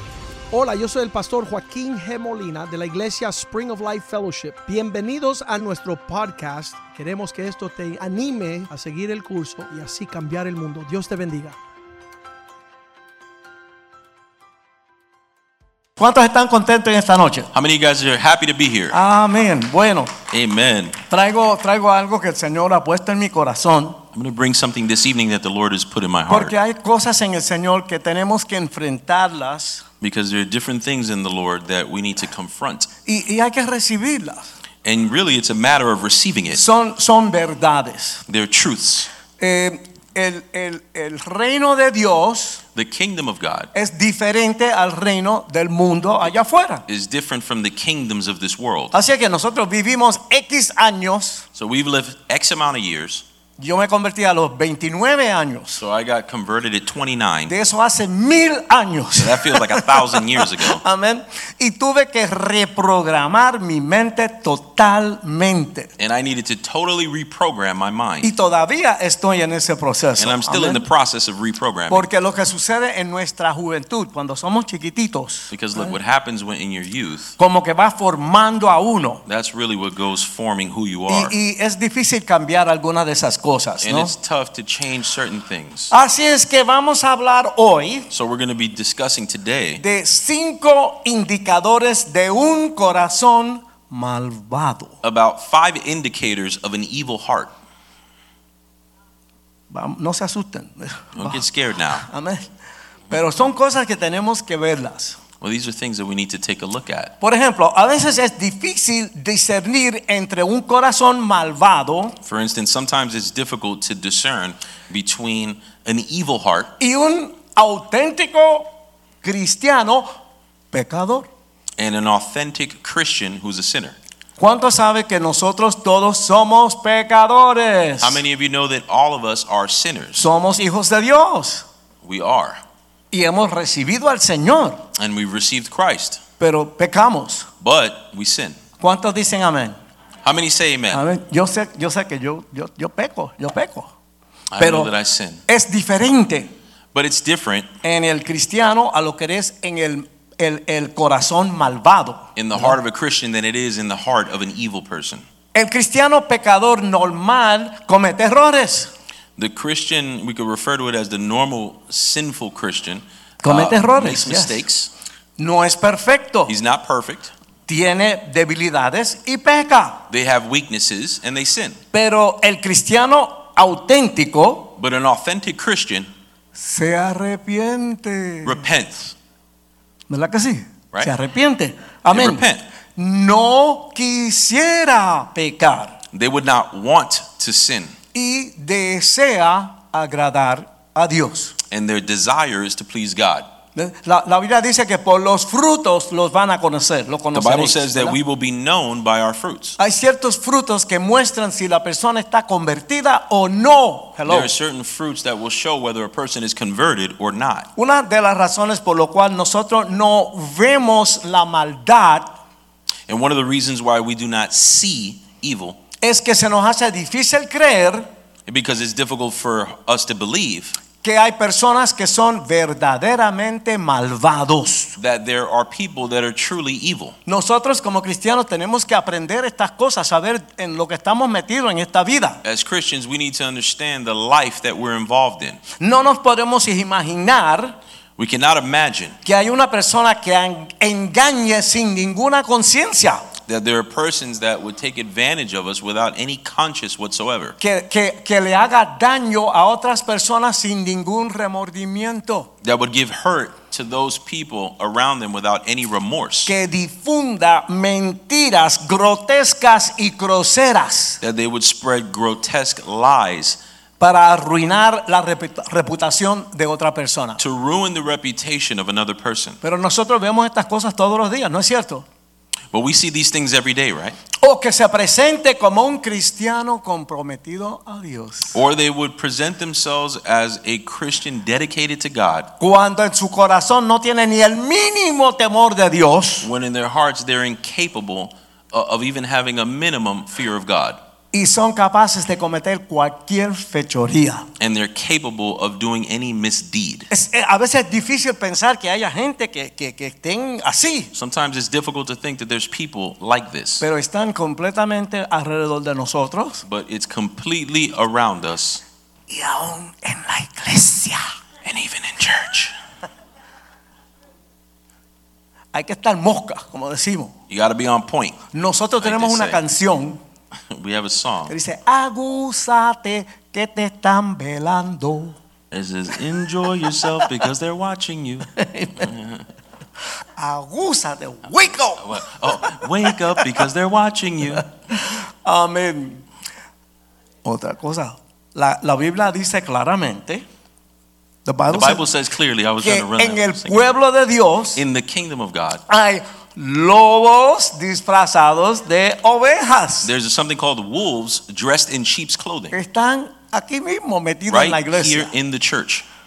Hola, yo soy el pastor Joaquín G. Molina de la iglesia Spring of Life Fellowship. Bienvenidos a nuestro podcast. Queremos que esto te anime a seguir el curso y así cambiar el mundo. Dios te bendiga. ¿Cuántos están contentos en esta noche? How many of you guys are happy to be here? Amén. Bueno, Amen. traigo, traigo algo que el Señor ha puesto en mi corazón, I'm going to bring something this evening that the Lord has put in my heart porque hay cosas en el Señor que tenemos que enfrentarlas because there are different things in the Lord that we need to confront. y, y hay que recibirlas. And really, it's a matter of receiving it. Son, son verdades. They're truths. Eh, el, el- el reino de Dios The kingdom of God es diferente al reino del mundo allá afuera. is different from the kingdoms of this world. Así que nosotros vivimos X años. So we've lived X amount of years. Yo me convertí a los 29 años. So I got converted at 29. De eso hace mil años. So that feels like a thousand years ago. Amén. Y tuve que reprogramar mi mente totalmente. And I needed to totally reprogram my Y mind. todavía estoy en ese proceso. And I'm still in Amén. the process of reprogramming. Porque lo que sucede en nuestra juventud, cuando somos chiquititos, Because look, what happens when in your youth, como que va formando a uno. that's really what goes forming who you are. Y, y es difícil cambiar algunas de esas cosas. And ¿no? it's tough to change certain things. Así es que vamos a hablar hoy So we're going to be discussing today de cinco indicadores de un corazón malvado. about five indicators of an evil heart. Vam- No se asusten. Don't get scared now. Amén. Pero son cosas que tenemos que verlas. Well, these are things that we need to take a look at. Por ejemplo, a veces es difícil discernir entre un corazón malvado For instance, sometimes it's difficult to discern between an evil heart y un auténtico cristiano pecador. and an authentic Christian who's a sinner. ¿Cuántos sabe que nosotros todos somos pecadores? How many of you know that all of us are sinners? Somos hijos de Dios We are. y hemos recibido al Señor, And we've received Christ, pero pecamos. but we sin. ¿Cuántos dicen amén? How many say amen? Amén. Yo sé, yo sé que yo, yo, yo peco, yo peco. I Pero know that I sin. es diferente. But it's different en el cristiano a lo que es en el, el- el corazón malvado. in the heart of a Christian than it is in the heart of an evil person. El cristiano pecador normal comete errores. The Christian, we could refer to it as the normal sinful Christian, uh, Comete errores, yes. makes mistakes. Ah, No es perfecto. He's not perfect. Tiene debilidades y peca. They have weaknesses and they sin. Pero el cristiano auténtico But an authentic Christian se arrepiente. repents. ¿Verdad que sí? Right. Se arrepiente. Amén. repent. No quisiera pecar They would not want to sin, y desea agradar a Dios. and their desire is to please God. La, la Biblia dice que por los frutos los van a conocer, lo The conoceréis, Bible says that ¿verdad? we will be known by our fruits. Hay ciertos frutos que muestran si la persona está convertida o no. Hello. There are certain fruits that will show whether a person is converted or not. Una de las razones por lo cual nosotros no vemos la maldad And one of the reasons why we do not see evil es que se nos hace difícil creer is because it's difficult for us to believe que hay personas que son verdaderamente malvados. that there are people that are truly evil. Nosotros como cristianos tenemos que aprender estas cosas, saber en lo que estamos metidos en esta vida. As Christians, we need to understand the life that we're involved in. No nos podemos imaginar We cannot imagine que hay una persona que en- engañe sin ninguna conciencia, that there are persons that would take advantage of us without any conscience whatsoever, que, que- que le haga daño a otras personas sin ningún remordimiento, that would give hurt to those people around them without any remorse, que difunda mentiras grotescas y groseras that they would spread grotesque lies para arruinar la repu- reputación de otra persona. to ruin the reputation of another person. Pero nosotros vemos estas cosas todos los días, ¿no es cierto? But we see these things every day, right? O que se presente como un cristiano comprometido a Dios. Or they would present themselves as a Christian dedicated to God Cuando en su corazón no tiene ni el mínimo temor de Dios. when in their hearts they're incapable uh, of even having a minimum fear of God. y son capaces de cometer cualquier fechoría. And they're capable of doing any misdeed. Es- eh, a veces es difícil pensar que haya gente que, que- que estén así, Sometimes it's difficult to think that there's people like this, pero están completamente alrededor de nosotros but it's completely around us y aún en la iglesia. and even in church. Hay que estar mosca, como decimos. You got to be on point. Nosotros Like tenemos they una say. canción We have que a song. dice, agúzate que te están velando. It says, Enjoy yourself because they're watching you. Agúzate, wake up. What? Oh, wake up because they're watching you. Amén. Otra cosa, la, la Biblia dice claramente, the Bible The says- Bible says clearly, I was que going to run en el that singing. pueblo de Dios In the kingdom of God, hay lobos disfrazados de ovejas. there's something called wolves dressed in sheep's clothing. que Están aquí mismo metidos en la right iglesia. here in the church.